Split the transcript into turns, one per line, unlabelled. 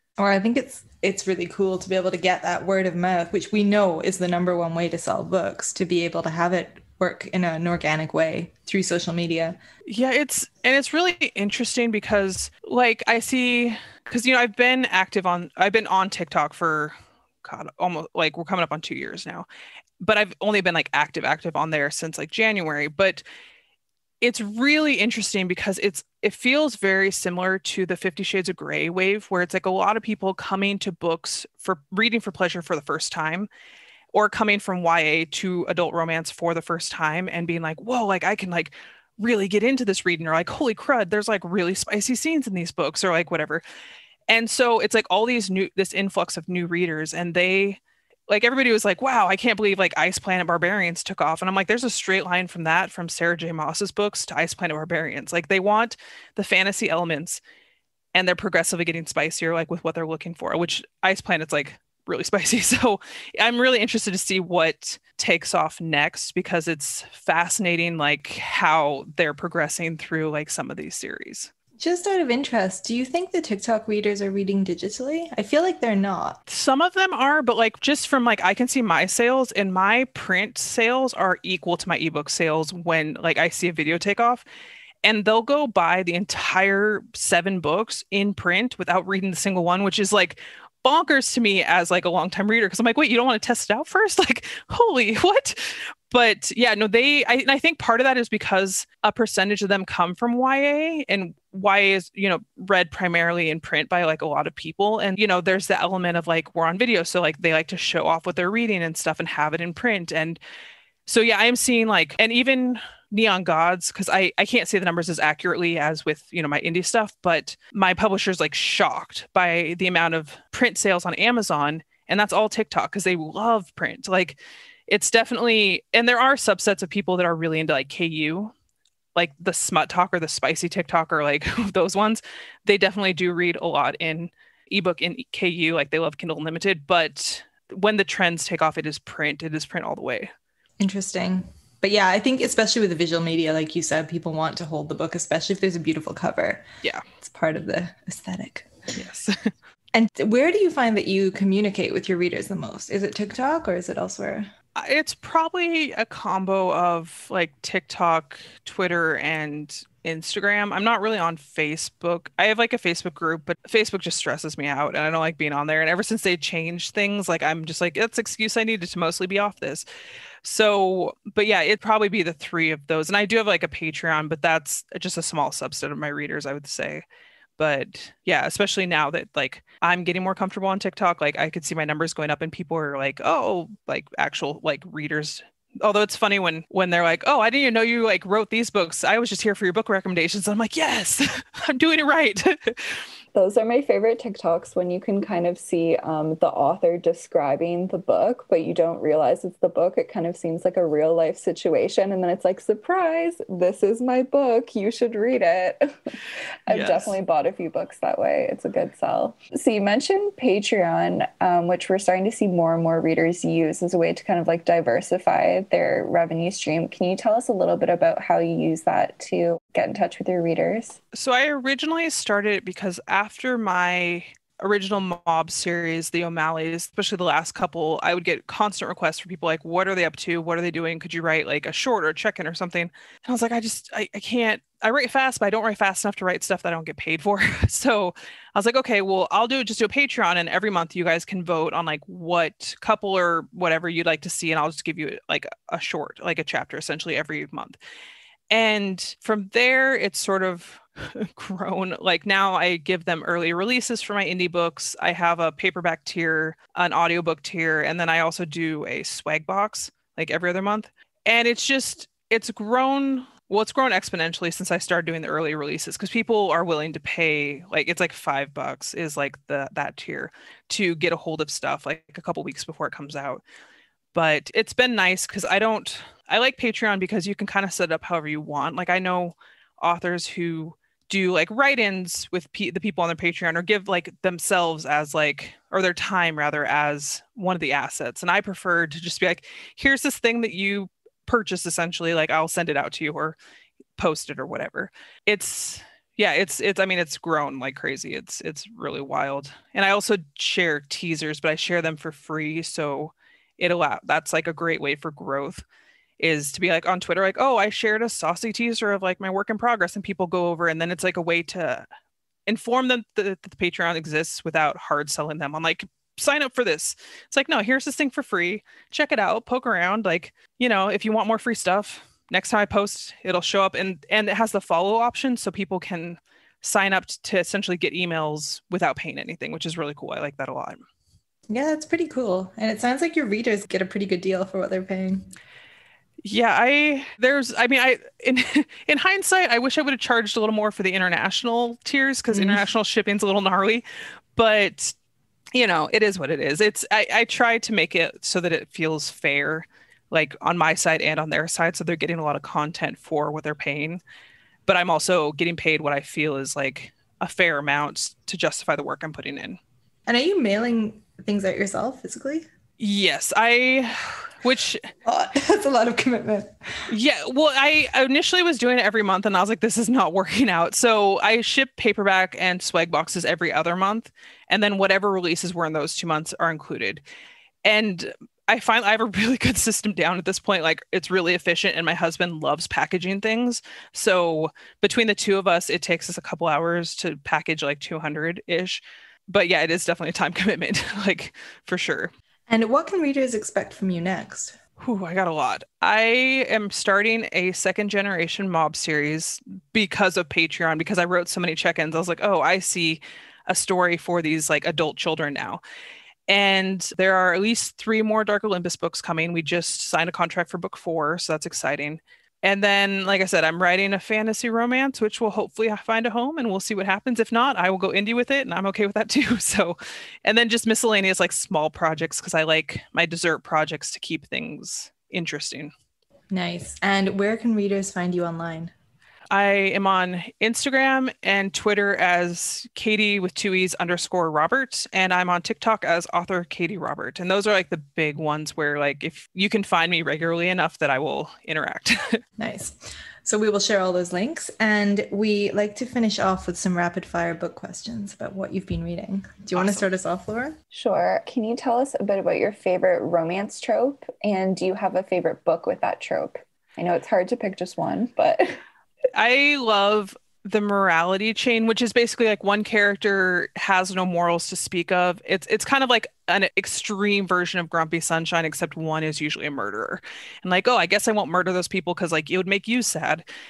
or i think it's it's really cool to be able to get that word of mouth which we know is the number one way to sell books to be able to have it work in an organic way through social media
yeah it's and it's really interesting because like i see because you know i've been active on i've been on tiktok for god almost like we're coming up on two years now but i've only been like active active on there since like january. But it's really interesting because it's it feels very similar to the 50 shades of gray wave where it's like a lot of people coming to books for reading for pleasure for the first time or coming from YA to adult romance for the first time and being like whoa like I can like really get into this reading or like holy crud there's like really spicy scenes in these books or like whatever. And so it's like all these new this influx of new readers and they like everybody was like, wow, I can't believe like Ice Planet Barbarians took off. And I'm like, there's a straight line from that from Sarah J. Maas's books to Ice Planet Barbarians. Like they want the fantasy elements and they're progressively getting spicier, like with what they're looking for, which Ice Planet's like really spicy. So I'm really interested to see what takes off next because it's fascinating like how they're progressing through like some of these series.
Just out of interest, do you think the TikTok readers are reading digitally? I feel like they're not.
Some of them are, but like just from like I can see my sales and my print sales are equal to my ebook sales when like I see a video take off. And they'll go buy the entire seven books in print without reading the single one, which is like bonkers to me as like a longtime reader because I'm like, wait, you don't want to test it out first? Like, holy what? But yeah, no, they I, I think part of that is because a percentage of them come from YA and YA is, you know, read primarily in print by like a lot of people. And, you know, there's the element of like we're on video. So like they like to show off what they're reading and stuff and have it in print. And so yeah, I am seeing like and even neon gods because I, I can't say the numbers as accurately as with you know my indie stuff but my publisher's like shocked by the amount of print sales on amazon and that's all tiktok because they love print like it's definitely and there are subsets of people that are really into like ku like the smut talk or the spicy tiktok or like those ones they definitely do read a lot in ebook in ku like they love kindle unlimited but when the trends take off it is print it is print all the way
interesting but yeah, I think especially with the visual media, like you said, people want to hold the book, especially if there's a beautiful cover.
Yeah.
It's part of the aesthetic.
Yes.
and where do you find that you communicate with your readers the most? Is it TikTok or is it elsewhere?
It's probably a combo of like TikTok, Twitter, and Instagram. I'm not really on Facebook. I have like a Facebook group, but Facebook just stresses me out and I don't like being on there. And ever since they changed things, like I'm just like, that's excuse I needed to mostly be off this. So, but yeah, it'd probably be the three of those. And I do have like a Patreon, but that's just a small subset of my readers, I would say. But yeah, especially now that like I'm getting more comfortable on TikTok, like I could see my numbers going up and people are like, oh, like actual like readers. Although it's funny when when they're like oh i didn't even know you like wrote these books. I was just here for your book recommendations. I'm like yes i'm doing it right
Those are my favorite TikToks when you can kind of see um, the author describing the book, but you don't realize it's the book. It kind of seems like a real life situation. And then it's like, surprise, this is my book. You should read it. I've yes. definitely bought a few books that way. It's a good sell. So you mentioned Patreon, um, which we're starting to see more and more readers use as a way to kind of like diversify their revenue stream. Can you tell us a little bit about how you use that to get in touch with your readers?
So I originally started it because after my original mob series, the O'Malley's, especially the last couple, I would get constant requests from people like, what are they up to? What are they doing? Could you write like a short or a check-in or something? And I was like, I just, I, I can't, I write fast, but I don't write fast enough to write stuff that I don't get paid for. so I was like, okay, well, I'll do it, just do a Patreon. And every month you guys can vote on like what couple or whatever you'd like to see. And I'll just give you like a short, like a chapter essentially every month. And from there, it's sort of grown. Like now, I give them early releases for my indie books. I have a paperback tier, an audiobook tier, and then I also do a swag box like every other month. And it's just, it's grown well it's grown exponentially since i started doing the early releases because people are willing to pay like it's like five bucks is like the that tier to get a hold of stuff like a couple weeks before it comes out but it's been nice because I don't, I like Patreon because you can kind of set it up however you want. Like I know authors who do like write-ins with the people on their Patreon or give like themselves as like or their time rather as one of the assets. And I prefer to just be like, here's this thing that you purchase essentially, like I'll send it out to you or post it or whatever. It's yeah, it's it's I mean it's grown like crazy. It's it's really wild. And I also share teasers, but I share them for free. So it allow that's like a great way for growth is to be like on Twitter, like, oh, I shared a saucy teaser of like my work in progress, and people go over, and then it's like a way to inform them that, the Patreon exists without hard selling them on like sign up for this. It's like, no, here's this thing for free. Check it out, poke around. Like, you know, if you want more free stuff, next time I post, it'll show up and and it has the follow option so people can sign up to essentially get emails without paying anything, which is really cool. I like that a lot.
Yeah, that's pretty cool. And it sounds like your readers get a pretty good deal for what they're paying.
Yeah, I there's I mean I in in hindsight I wish I would have charged a little more for the international tiers because mm. international shipping's a little gnarly, but you know, it is what it is. It's I, I try to make it so that it feels fair, like on my side and on their side, so they're getting a lot of content for what they're paying. But I'm also getting paid what I feel is like a fair amount to justify the work I'm putting in.
And are you mailing things out yourself physically?
Yes, I which
oh, that's a lot of commitment.
Yeah, well, I initially was doing it every month and I was like this is not working out. So I ship paperback and swag boxes every other month and then whatever releases were in those 2 months are included. And I find I have a really good system down at this point. Like it's really efficient, and my husband loves packaging things. So between the two of us, it takes us a couple hours to package like 200 ish but yeah, it is definitely a time commitment, like for sure.
And what can readers expect from you next?
Whew, I got a lot. I am starting a second generation mob series because of Patreon, because I wrote so many check ins. I was like, oh, I see a story for these like adult children now. And there are at least three more Dark Olympus books coming. We just signed a contract for book four, so that's exciting. And then, like I said, I'm writing a fantasy romance, which will hopefully find a home and we'll see what happens. If not, I will go indie with it and I'm okay with that too. So, and then just miscellaneous, like small projects, because I like my dessert projects to keep things interesting.
Nice. And where can readers find you online?
I am on Instagram and Twitter as Katee with two E's underscore Robert. And I'm on TikTok as author Katee Robert. And those are like the big ones where like if you can find me regularly enough that I will interact.
nice. So we will share all those links. And we like to finish off with some rapid fire book questions about what you've been reading. Do you awesome. want to start us off, Laura?
Sure. Can you tell us a bit about your favorite romance trope? And do you have a favorite book with that trope? I know it's hard to pick just one, but
I love the morality chain, which is basically like one character has no morals to speak of. It's it's kind of like an extreme version of Grumpy Sunshine, except one is usually a murderer. And like, oh, I guess I won't murder those people because like it would make you sad.